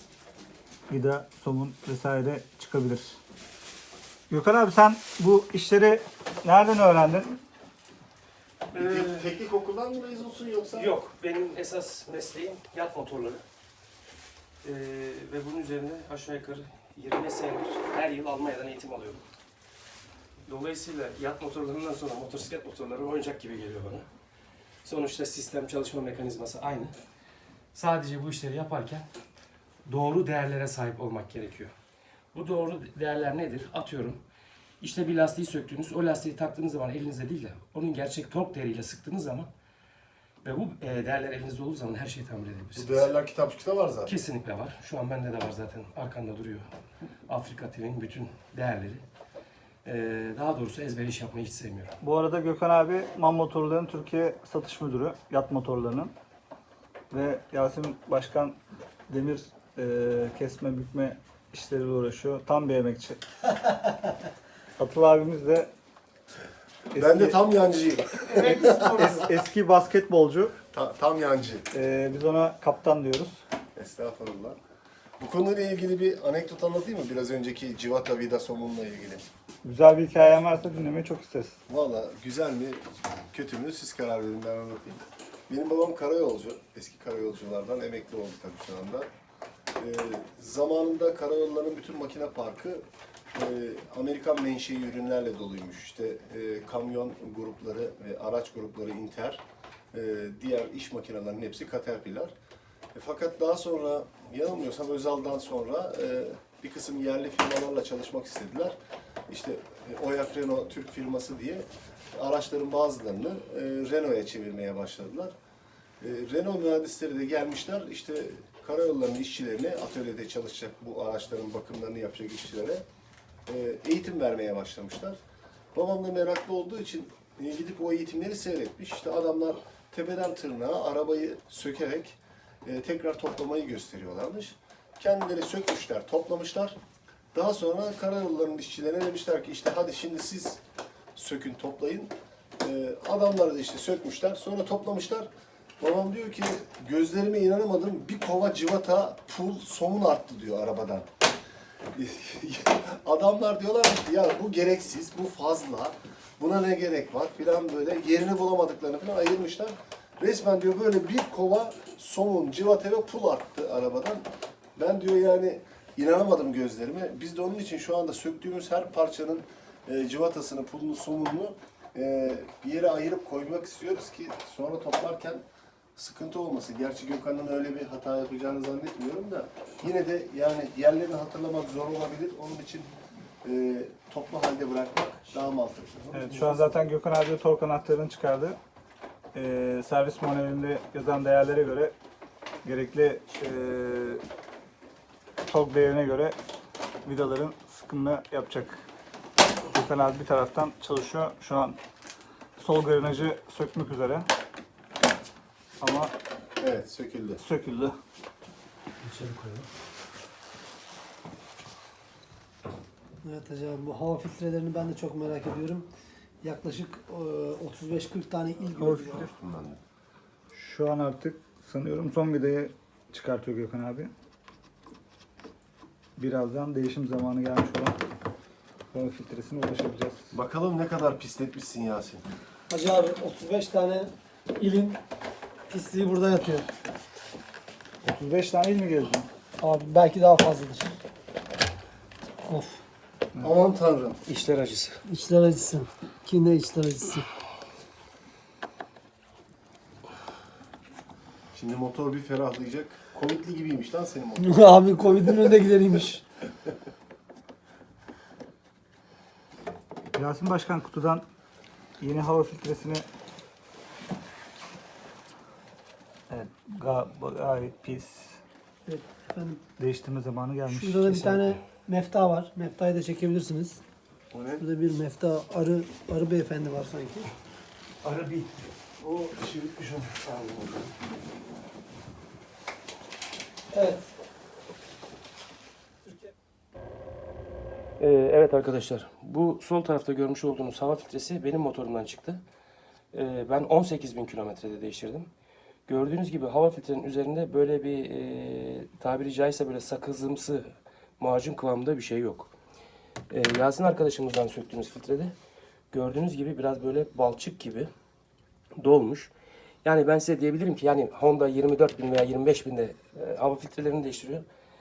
vida, somun vesaire çıkabilir. Gökhan abi sen bu işleri nereden öğrendin? Tek- teknik okuldan mı mezunsun yoksa? Yok. Benim esas mesleğim yat motorları. Ee, ve bunun üzerine aşağı yukarı 20 senedir her yıl Almanya'dan eğitim alıyorum. Dolayısıyla yat motorlarından sonra motosiklet motorları oyuncak gibi geliyor bana. Sonuçta sistem çalışma mekanizması aynı. Sadece bu işleri yaparken doğru değerlere sahip olmak gerekiyor. Bu doğru değerler nedir? Atıyorum. İşte bir lastiği söktünüz. O lastiği taktığınız zaman elinizde değil de onun gerçek tork değeriyle sıktığınız zaman ve bu e, değerler elinizde olduğu zaman her şeyi tamir edebilirsiniz. Bu değerler kitapçıkta var zaten. Kesinlikle var. Şu an bende de var zaten. Arkanda duruyor. Afrika TV'nin bütün değerleri. Ee, daha doğrusu ezber iş yapmayı hiç sevmiyorum. Bu arada Gökhan abi MAN Motorları'nın Türkiye satış müdürü, yat motorlarının. Ve Yasin Başkan demir e, kesme, bükme işleriyle uğraşıyor. Tam bir emekçi. Atıl abimiz de eski, Ben de tam yancıyım. es- eski basketbolcu. Ta- tam yancı. E, biz ona kaptan diyoruz. Estağfurullah. Bu konuyla ilgili bir anekdot anlatayım mı? Biraz önceki Civata Vida Somun'la ilgili. Güzel bir hikayen varsa dinlemeyi çok isteriz. Valla güzel mi, kötü mü siz karar verin ben anlatayım. Benim babam karayolcu. Eski karayolculardan emekli oldu tabii şu anda. Ee, zamanında karayolların bütün makine parkı e, Amerikan menşei ürünlerle doluymuş. İşte e, kamyon grupları ve araç grupları Inter, e, diğer iş makinelerinin hepsi Caterpillar. E, fakat daha sonra yanılmıyorsam Özal'dan sonra e, bir kısım yerli firmalarla çalışmak istediler. İşte e, Oyak Renault Türk firması diye araçların bazılarını e, Renault'a çevirmeye başladılar. E, Renault mühendisleri de gelmişler işte karayollarının işçilerine atölyede çalışacak bu araçların bakımlarını yapacak işçilere eğitim vermeye başlamışlar. Babam da meraklı olduğu için e, gidip o eğitimleri seyretmiş. İşte adamlar tepeden tırnağa arabayı sökerek e, tekrar toplamayı gösteriyorlarmış. kendileri sökmüşler, toplamışlar. Daha sonra karayollarının işçilerine demişler ki işte hadi şimdi siz sökün, toplayın. Ee, adamlar da işte sökmüşler, sonra toplamışlar. Babam diyor ki gözlerime inanamadım. Bir kova civata, pul, somun arttı diyor arabadan. Adamlar diyorlar ki ya bu gereksiz, bu fazla, buna ne gerek var filan böyle yerini bulamadıklarını falan ayırmışlar. Resmen diyor böyle bir kova somun, civata ve pul arttı arabadan. Ben diyor yani inanamadım gözlerime. Biz de onun için şu anda söktüğümüz her parçanın e, civatasını, pulunu, somununu e, bir yere ayırıp koymak istiyoruz ki sonra toplarken sıkıntı olmasın. Gerçi Gökhan'ın öyle bir hata yapacağını zannetmiyorum da yine de yani yerlerini hatırlamak zor olabilir. Onun için e, toplu halde bırakmak daha mantıklı. Evet şu an zaten Gökhan abi de tork anahtarını çıkardı. Ee, servis manuelinde yazan değerlere göre gerekli ee, tork değerine göre vidaların sıkımını yapacak. Gökhan abi bir taraftan çalışıyor. Şu an sol granajı sökmek üzere. Ama Evet söküldü. söküldü. Evet hocam bu hava filtrelerini ben de çok merak ediyorum. Yaklaşık e, 35-40 tane il Hava filtre. Şu an artık sanıyorum son vidayı çıkartıyor Gökhan abi. Birazdan değişim zamanı gelmiş olan hava filtresine ulaşabileceğiz. Bakalım ne kadar pisletmişsin Yasin. Hacı abi 35 tane ilin pisliği burada yatıyor. 35 tane il mi gezdin? Abi belki daha fazladır. Of. Aman tanrım. İşler acısı. İçler acısı. Ki ne içler acısı. Şimdi motor bir ferahlayacak. Covid'li gibiymiş lan senin motor. abi Covid'in önünde gideriymiş. Yasin Başkan kutudan yeni hava filtresini Evet, ga- gayet pis. Evet efendim. Değiştirme zamanı gelmiş. Şurada da bir tane mefta var. Meftayı da çekebilirsiniz. O ne? Burada bir mefta arı arı beyefendi var sanki. Arabi. O işi bitmiş o. Evet. Ee, evet arkadaşlar, bu sol tarafta görmüş olduğunuz hava filtresi benim motorumdan çıktı. Ee, ben 18 bin kilometrede değiştirdim. Gördüğünüz gibi hava filtrenin üzerinde böyle bir e, tabiri caizse böyle sakızımsı macun kıvamında bir şey yok. Ee, Yasin arkadaşımızdan söktüğümüz filtrede gördüğünüz gibi biraz böyle balçık gibi dolmuş. Yani ben size diyebilirim ki yani Honda 24 bin veya 25 binde e, hava filtrelerini değiştiriyor.